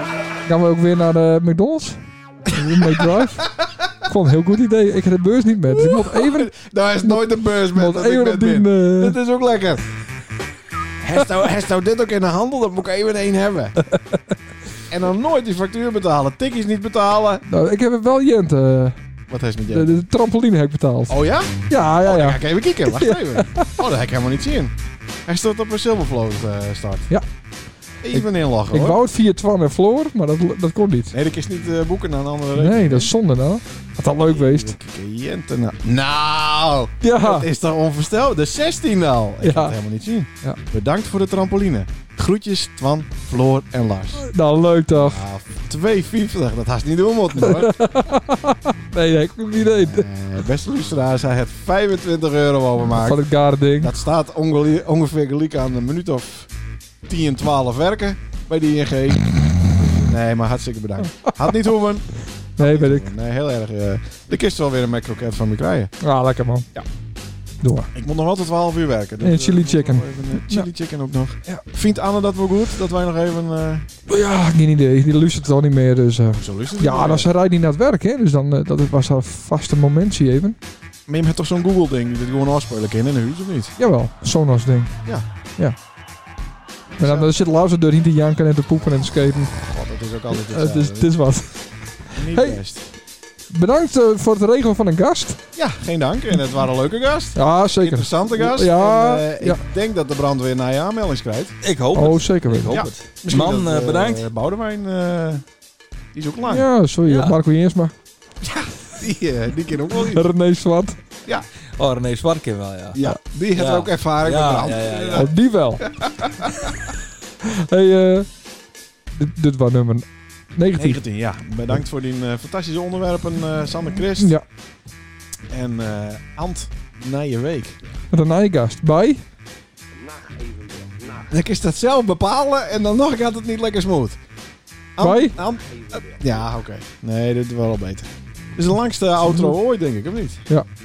Gaan we ook weer naar de McDonald's? McDrive? ik vond het een heel goed idee. Ik heb de beurs niet met. Dus ik moet even, ik Daar is nooit de beurs met moet dat ik even net op die... ben. eh, Dit is ook lekker. Hesto, hesto nou dit ook in de handel, dat moet ik even één hebben. En dan nooit die factuur betalen, tikkies niet betalen. nou, ik heb wel Jent, eh, Wat heeft met de, jou? de trampoline heb ik betaald. Oh ja? Ja, ja, Oh, dan ga ja. ik even kieken. Wacht even. Oh, dat heb ik helemaal niet zien. Hij stond op een Silvervloot eh, start. Ja. Even inloggen Ik hoor. wou het via Twan en Floor, maar dat, dat kon niet. Nee, dat is niet eh, boeken naar een andere Nee, dat is zonde nou. Had dat leuk geweest. Cliënten nou. Nou, Ja. dat is toch onvoorstelbaar. De 16 al. Ik Ja. kan het helemaal niet zien. Ja. Bedankt voor de trampoline. Groetjes Twan, Floor en Lars. Nou, leuk toch. Ah, 2,50. Dat haast niet doen moeten hoor. Nee, nee, ik heb niet idee. Eh, beste luisteraar, zij het 25 euro overmaakt. Van het garding. Dat staat ongelie- ongeveer gelijk aan een minuut of 10, 12 werken bij de ING. Nee, maar hartstikke bedankt. Had niet hoeven. Nee, weet ik. Nee, heel erg. eh, de kist wel weer een macroket van me krijgen. Ah, lekker man. Ja. Doe maar. Ik moet nog wel tot 12 uur werken. En eh, chili moet chicken. nog even, eh, chili chicken ook nog. Ja. Vindt Anne dat wel goed? Dat wij nog even... eh, Ja, geen idee. Die luistert het al niet meer, dus... eh. Zo is het niet Ja, meer. dan ze rijdt niet naar het werk, hè. Dus dan, eh, dat was haar vaste momentje even. Maar je hebt toch zo'n Google-ding die dit gewoon afspelen kan in een huis, of niet? Jawel, Sonos ding. Ja. Ja. Maar dan, dan zit Lauze doorheen te janken en te poepen en te skaten. God, Oh, dat is ook altijd Eh, Het is, het hetzelfde. is wat. Niet Hey. best. Bedankt eh, voor het regelen van een gast. Ja, geen dank. En het waren een leuke gast. Ja, zeker. Interessante gast. Ja, En, eh, ja. Ik denk dat de brandweer naar je aanmelding schrijft. Ik hoop Oh, het. zeker Ik weten. hoop Ja. het. Man, dat, eh, eh, bedankt. Boudewijn, eh, die is ook lang. Ja, sorry, Ja. Marco Jeensma. Die, eh, die kan ook wel iets. René Zwart. eh, Oh, René Zwartkin wel, ja. Ja, die heeft Ja. ook ervaring Ja, met brand. ja, ja, ja. Oh, die wel. hey, eh dit, dit was nummer 19. 19, ja. Bedankt voor die eh, fantastische onderwerpen, eh, Sander Christ. Ja, En eh, Ant, na je week. René gast. Bij? Dan kun je dat zelf bepalen en dan nog gaat het niet lekker smooth. Ant- Wij? Ant- eh, ja, oké. Nee, dit is wel al beter. Dit is de langste outro ooit, denk ik, of niet? Ja.